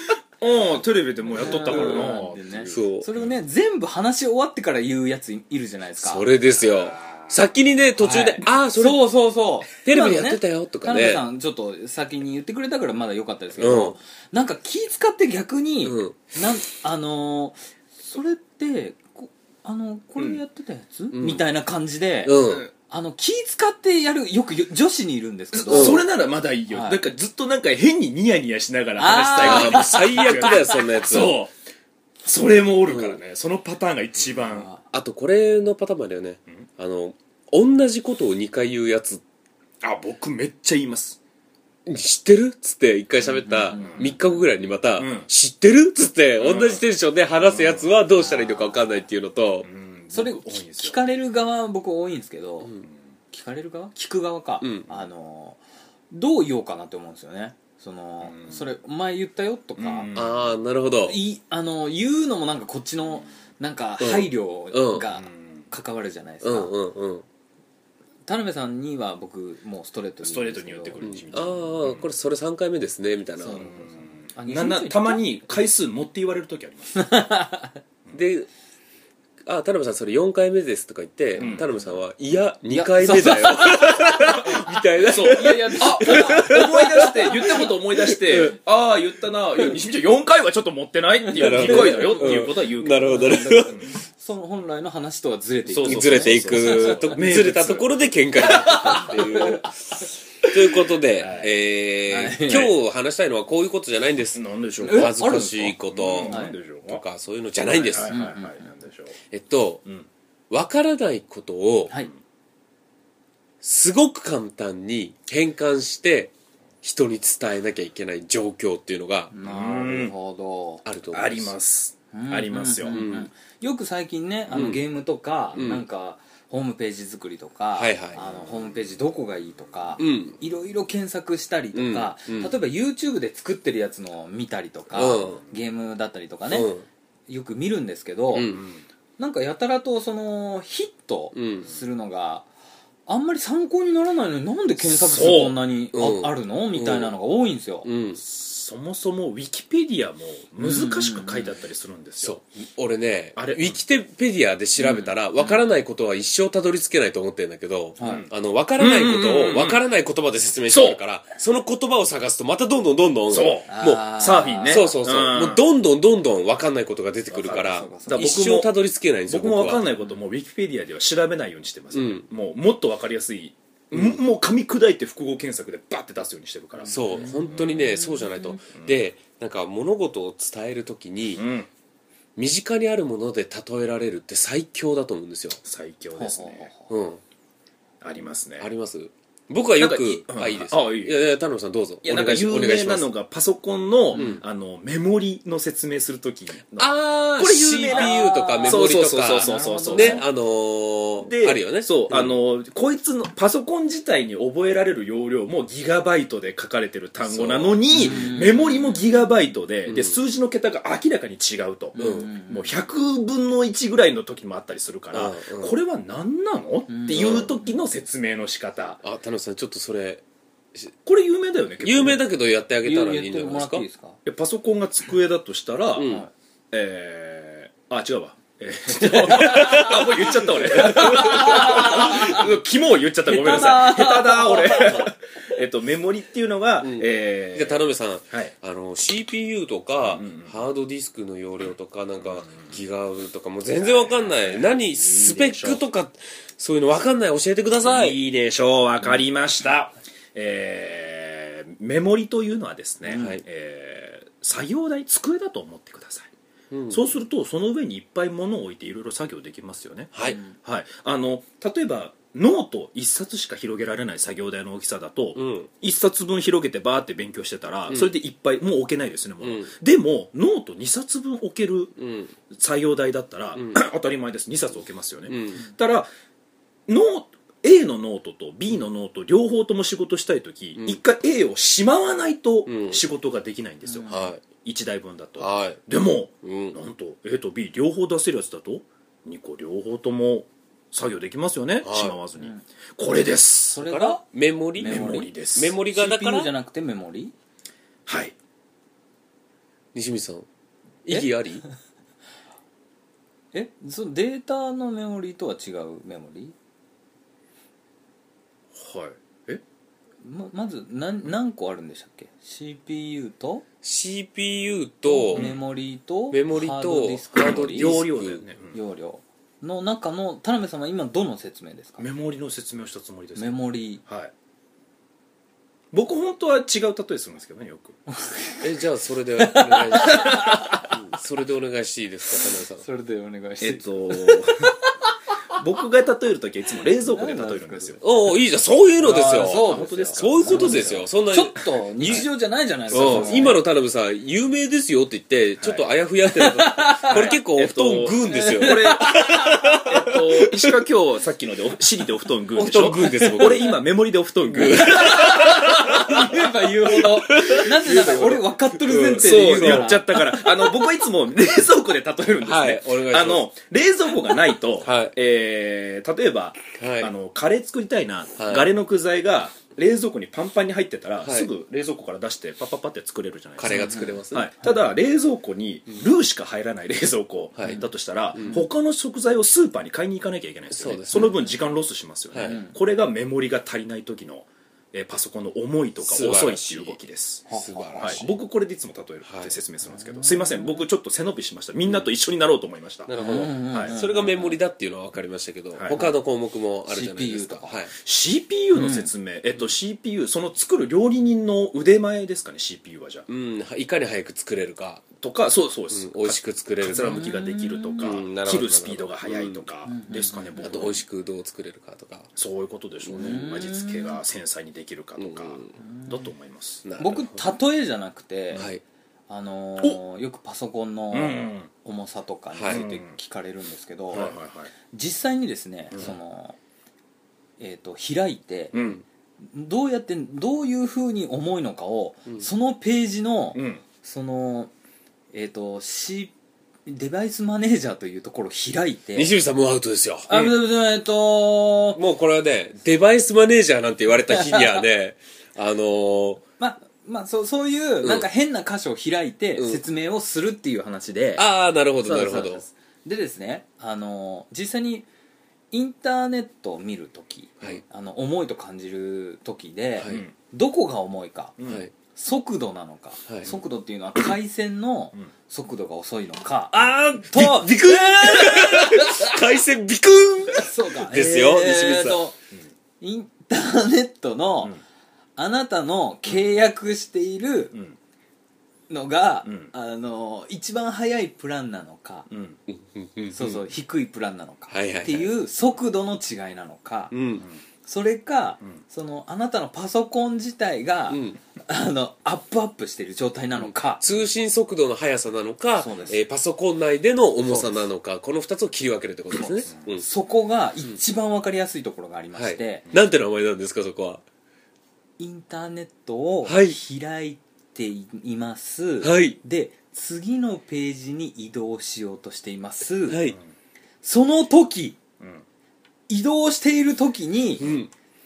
うんテレビでもうやっとったからなうんでねそうそれをね全部話し終わってから言うやついいるじゃないですかそれですよ先にね途中はで、いああそれそうそうそうテレビでやってたよとかね今の田辺さんちょっと先に言ってくれたからまだ良かったですけど、うんなんか気使って逆に、うんなんあのーそれってこあのこれやってたやつ、んみたいな感じで、うんあの気使ってやるよくよ女子にいるんですけど、うんそれならまだいいよ、はいなんかずっとなんか変にニヤニヤしながら話しあたいーもう最悪だよそんなやつそうそれもおるからね、そのパターンが一番あとこれのパターンもあるよねあの同じことを2回言うやつあ僕めっちゃ言います知ってるっつって1回喋ったん3日後ぐらいにまた、うん知ってるっつって同じテンションで話すやつはどうしたらいいのか分かんないっていうのと、うんそれ僕多いんです聞よかれる側僕多いんですけど、ん聞かれる側聞く側か、うんあのどう言おうかなって思うんですよねその、うんそれお前言ったよとか、うんああなるほどいあの言うのもなんかこっちのなんかうん配慮がうん関わるじゃないですうか、んうんうん田辺さんには僕もうストレートにストレートに言ってくうるんしみあたいなあこれそれ3回目ですねみたいなそうあなんな20たまに回数持って言われる時ありますで「あ田辺さんそれ4回目です」とか言って、うん田辺さんはいや2回目だよ みたいなそういやいやあ 思い出して言ったこと思い出して、ああ言ったないや西見ちゃん4回はちょっと持ってないっていう理解だよっていうことは言うけどなるほどなるほどその本来の話とはずれていそうそうずれていくと名物ずれたところで喧嘩になったっていう ということで、はいえーは今日話したいのはこういうことじゃないんですなんでしょうえ恥ずかしいことうんなんでしょうとかそういうのじゃないんです、はいはいはいはいなんでしょうえっとうんわからないことをはいすごく簡単に変換して人に伝えなきゃいけない状況っていうのがなるほあると思うんあですりますどありますようんうんうんよく最近ねあのゲームとかんなんかホームページ作りとかはいはいあのホームページどこがいいとかうんいろいろ検索したりとかう例えんうんば YouTube で作ってるやつのを見たりとかうんゲームだったりとかねうんよく見るんですけどうんなんかやたらとそのヒットうんするのがあんまり参考にならないのになんで検索数そうこんなにあ,、うんるのみたいなのが多いんですよ、うんそもそもウィキペディアも難しく書いてあったりするんですそうよ俺ねあれウィキペディアで調べたらわからないことは一生たどり着けないと思ってるんだけど、はいあのわからないこうんうんうんうんとをわからない言葉で説明してるからその言葉を探すとまたどんどんどんどんそうもあサーフィンねそうそうそう、うんもうどんどんどんどんわかんないことが出てくるからわかるそうか一生たどり着けないんですよ僕も分かんないないこともウィキペディアでは調べないようにしてます、うんもうもっと分かりやすい、ももう噛み砕いて複合検索でバッて出すようにしてるからそう本当にねそうじゃないと、でなんか物事を伝えるときに、うん身近にあるもので例えられるって最強だと思うんですよ、最強ですほうほうねうん、ありますねあります僕はよくなんあかいいいですあいいやいや田野さんどうぞいやおなんか願いし有お願い名しまなすのがパソコンの,、んあのメモリの説明するときのああこれ有名な CPU とかメモリとかそうそうそうそうそうねあのー、であるよねそう、んあのこいつのパソコン自体に覚えられる容量もギガバイトで書かれてる単語なのにメモリもギガバイトで,、で数字の桁が明らかに違うと、うんもう100分の1ぐらいの時もあったりするから、うんうんこれは何なのっていう時の説明の仕方あ田野さんちょっとそれこれ有名だよね結構ね有名だけどやってあげたらいい言んっじてゃなもいでらすってかいいですかでパソコンが机だとしたら、うんえー、あ違うわえ ー、あもう言っちゃった俺肝を言っちゃったごめんなさい下手 だ俺 えっとメモリっていうのが、んえーじゃあ田辺さん、はいあの CPU とか、んうんハードディスクの容量とかなんか、ギガとかもう全然わかんない、何スペックとかそういうのわかんない教えてくださいいいでしょうわかりました、えーメモリというのはですね、はいえー作業台机だと思ってください、うんそうするとその上にいっぱい物を置いていろいろ作業できますよねはい、はい、あの例えばノート1冊しか広げられない作業台の大きさだと、うん1冊分広げてバーって勉強してたら、それでいっぱいもう置けないですねもう、うんでもノート2冊分置けるうん作業台だったら、ん 当たり前です2冊置けますよね、うんたらノー A のノートと B のノート両方とも仕事したい時、うん一回 A をしまわないとうん仕事ができないんですよ、は1台分だいと、はいでも、うんなんと A と B 両方出せるやつだと2個両方とも作業できますよね、はいしまわずに、これですそだれからがメモリメモリですメモリがだか CPU じゃらなくてメモリはい西水さん意義ありえそのデータのメモリとは違うメモリはいえままず何何個あるんでしたっけ CPU と CPU とメモリとメモリハードとディスクメハードモデリィスク容量だよね、うん容量の中の田辺さんは今どの説明ですかメモリの説明をしたつもりですメモリはい僕本当は違う例えするんですけどねよくえじゃあそれでお願いしますそれでお願いしていいですか田辺さんそれでお願いえっと 僕が例える時はいつも冷蔵庫で例えるんで すよおおいいじゃんそういうのですよあーそう本当ですかそういうことですよそんなちょっと日常じゃないじゃないですかうん、今の田辺さん有名ですよって言ってちょっとあやふやってる、これ結構お布団グーンですよ、これ、えっと、石川今日さっきのでお尻でお布団グーでしょお布団グーです僕俺今メモリでお布団グー言えば言うほど なぜなら俺分かってる前提で言そううから言っちゃっ たからあの僕はいつも冷蔵庫で例えるんですね、はいお願いしますあの冷蔵庫がないと、 はいえー例えば、はいあのカレー作りたいな、はいガレの具材が冷蔵庫にパンパンに入ってたら、いすぐ冷蔵庫から出してパッパッパって作れるじゃないですカかレーが作れます、はい、ただ冷蔵庫にルーしか入らない 冷蔵庫はいだとしたら、他の食材をスーパーに買いに行かなきゃいけないですよねそうそですねの分時間ロスしますよね、はいこれがメモリが足りない時の、えーパソコンの重いとか素晴らしい遅いっていう動きです素晴らはいし、僕これでいつも例えるっはてい説明するんですけど、すいません僕ちょっと背伸びしましたみんなと一緒になろうと思いました、い、なるほど、はいそれがメモリだっていうのは分かりましたけど、はい他の項目もあるじゃないですか、 CPU とはい、 CPU の説明、えっと CPU その作る料理人の腕前ですかね CPU はじゃあうんいかに早く作れるか、とかそうそうです、うん美味しく作れかるつからむきができるとか、うんなるほど切るスピードが速いとかですかね、僕あはと美味しくどう作れるかとかそういうことでしょうね、味付けが繊細にできるかとかだと思います、なるほ僕ど例えじゃなくて、はいあのーよくパソコンのん重さとかについて聞かれるんですけど、はいはいはい実際にですね、そのえー、と開いて、うんどうやってどういうふうに重いのかを、そのページの、うんそのえっ、と、C、デバイスマネージャーというところを開いて西口さんもうアウトですよあ、ぶぶぶえっともうこれはねデバイスマネージャーなんて言われた日にはねあのーまあまあそうそういうなんか変な箇所を開いてうん説明をするっていう話で、ああなるほどそうなでるすほそうどですでですねあの実際にインターネットを見るとき、はいあの重いと感じるときで、はうんどこが重いか、うんはい速度なのか、はい速度っていうのは回線のん速度が遅いのか、あー とビクン回線ビクンそうかですよえー西光さんとインターネットの、うんあなたの契約しているうんのが、うんあの一番速いプランなのか、うんそうそう低いプランなのか、はいはいはいっていう速度の違いなのか、うんそれか、んそのあなたのパソコン自体が、うんあのアップアップしてる状態なのか、通信速度の速さなのかそうで、すえーパソコン内での重さなのかこの2つを切り分けるってことですねうんそこが一番わかりやすいところがありまはして、い、なんて名前なんですかそこはインターネットをはい開いています、はいで次のページに移動しようとしています、はい、その時うん移動している時に、うん